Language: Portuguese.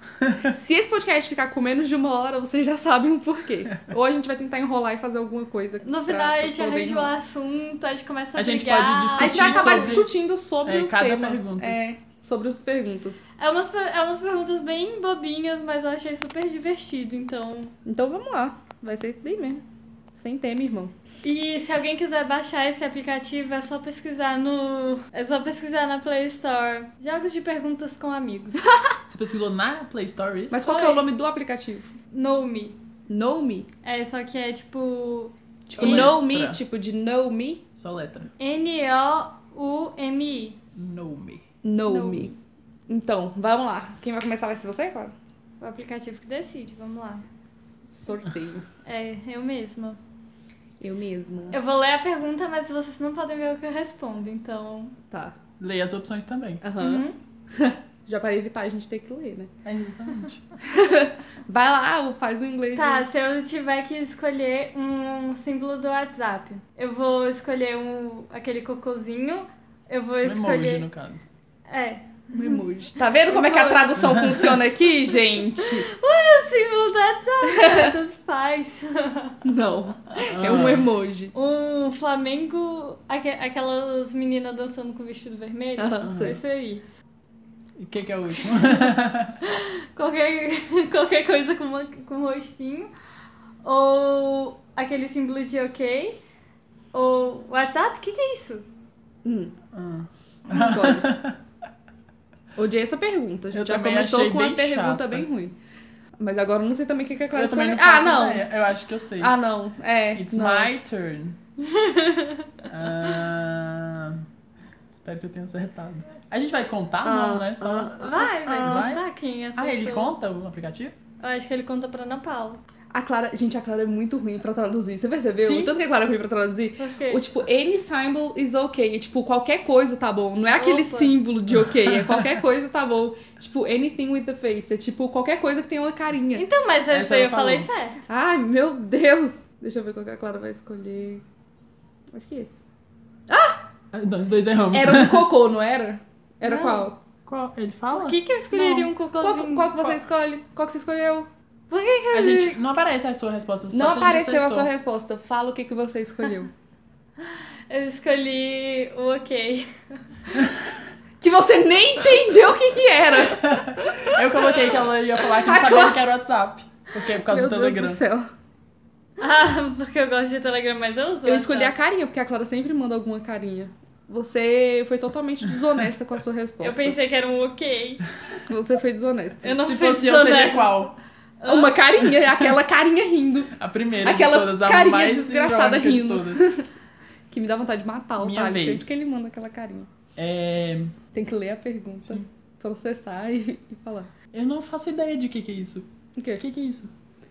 Se esse podcast ficar com menos de uma hora, vocês já sabem o porquê. Ou a gente vai tentar enrolar e fazer alguma coisa. No pra- final pra a gente poder arranja o enrolar. assunto, a gente começa a A gente brigar. pode A gente vai acabar sobre- discutindo sobre é, os cada temas. pergunta. É, sobre as perguntas. É umas, per- é umas perguntas bem bobinhas, mas eu achei super divertido, então... Então vamos lá. Vai ser isso daí mesmo. Sem tema, irmão. E se alguém quiser baixar esse aplicativo, é só pesquisar no... É só pesquisar na Play Store. Jogos de perguntas com amigos. Você pesquisou na Play Store isso? Mas qual que é o nome do aplicativo? know Me. Know Me. É, só que é tipo... Tipo, Letra. Know Me, tipo de Know Me, Só letra. N-O-U-M-I. Know me. Know, Know Me. Então, vamos lá. Quem vai começar vai ser você, Clara? O aplicativo que decide, vamos lá. Sorteio. É, eu mesma. Eu mesma. Eu vou ler a pergunta, mas vocês não podem ver o que eu respondo, então. Tá. Leia as opções também. Aham. Uhum. Já para evitar a gente ter que ler, né? Exatamente. Vai lá, faz o inglês. Tá, né? se eu tiver que escolher um símbolo do WhatsApp, eu vou escolher um, aquele cocôzinho, eu vou Um emoji, escolher. no caso. É, Um emoji. Tá vendo como é que a tradução funciona aqui, gente? o símbolo do WhatsApp, tanto faz. Não. É um Ah. emoji. Um Flamengo, aque- aquelas meninas dançando com vestido vermelho. é Aham, sei. Isso aí. E o que, que é o último? qualquer, qualquer coisa com, uma, com um rostinho, ou aquele símbolo de ok, ou WhatsApp, o que, que é isso? Hum, Ah. escolhe. Odiei essa pergunta. A Eu gente já também começou achei com uma bem pergunta chata. bem ruim. Mas agora eu não sei também o que que a Clara Eu também não escolheu. faço Ah, não. ideia. Eu acho que eu sei. Ah, não. É. It's não. my turn. Ah, espero que eu tenha acertado. A gente vai contar? não, né? Só... ah. Vai, vai Ah, vai? contar quem acertou. Ah, ele conta o aplicativo? Eu acho que ele conta pra Ana Paula. A Clara, gente, a Clara é muito ruim pra traduzir. Você percebeu? Sim. O tanto que a Clara é ruim pra traduzir. Por quê? O tipo, any symbol is okay. Tipo, qualquer coisa tá bom. Não é aquele Opa. símbolo de ok, é qualquer coisa tá bom. Tipo, anything with the face. É tipo, qualquer coisa que tenha uma carinha. Então, mas Essa essa aí ela eu falei falou. certo. Ai, meu Deus! Deixa eu ver qual que a Clara vai escolher. Acho que é esse. Ah, Nós dois erramos. Era um cocô, não era? Era Não. qual? Qual? Ele fala? Por que, que eu escolheria um Qual, cocôzinho? qual que você Qual- escolhe? Qual que você escolheu? Por que, que eu A gente não aparece a sua resposta. só é? não se gente apareceu a acertou. sua resposta. Fala o que, que você escolheu. eu escolhi o ok? que você nem entendeu o que que era. Eu coloquei que ela ia falar que não sabia o que era o WhatsApp. Porque por causa Meu do Deus Telegram. do céu. Ah, porque eu gosto de Telegram, mas eu uso. Eu escolhi a WhatsApp. carinha, porque a Clara sempre manda alguma carinha. Você foi totalmente desonesta com a sua resposta. Eu pensei que era um ok. Você foi desonesta. Eu não se fui fosse eu, seria né? desonesta. qual? Uma carinha, aquela carinha rindo. A primeira Aquela de todas, a carinha mais desgraçada irônica de rindo. todas. Que me dá vontade de matar o Minha Thales. vez. Sempre que ele manda aquela carinha. É, Tem que ler a pergunta, processar e, e falar. Eu não faço ideia de o que, que é isso. O O quê? que, que é isso?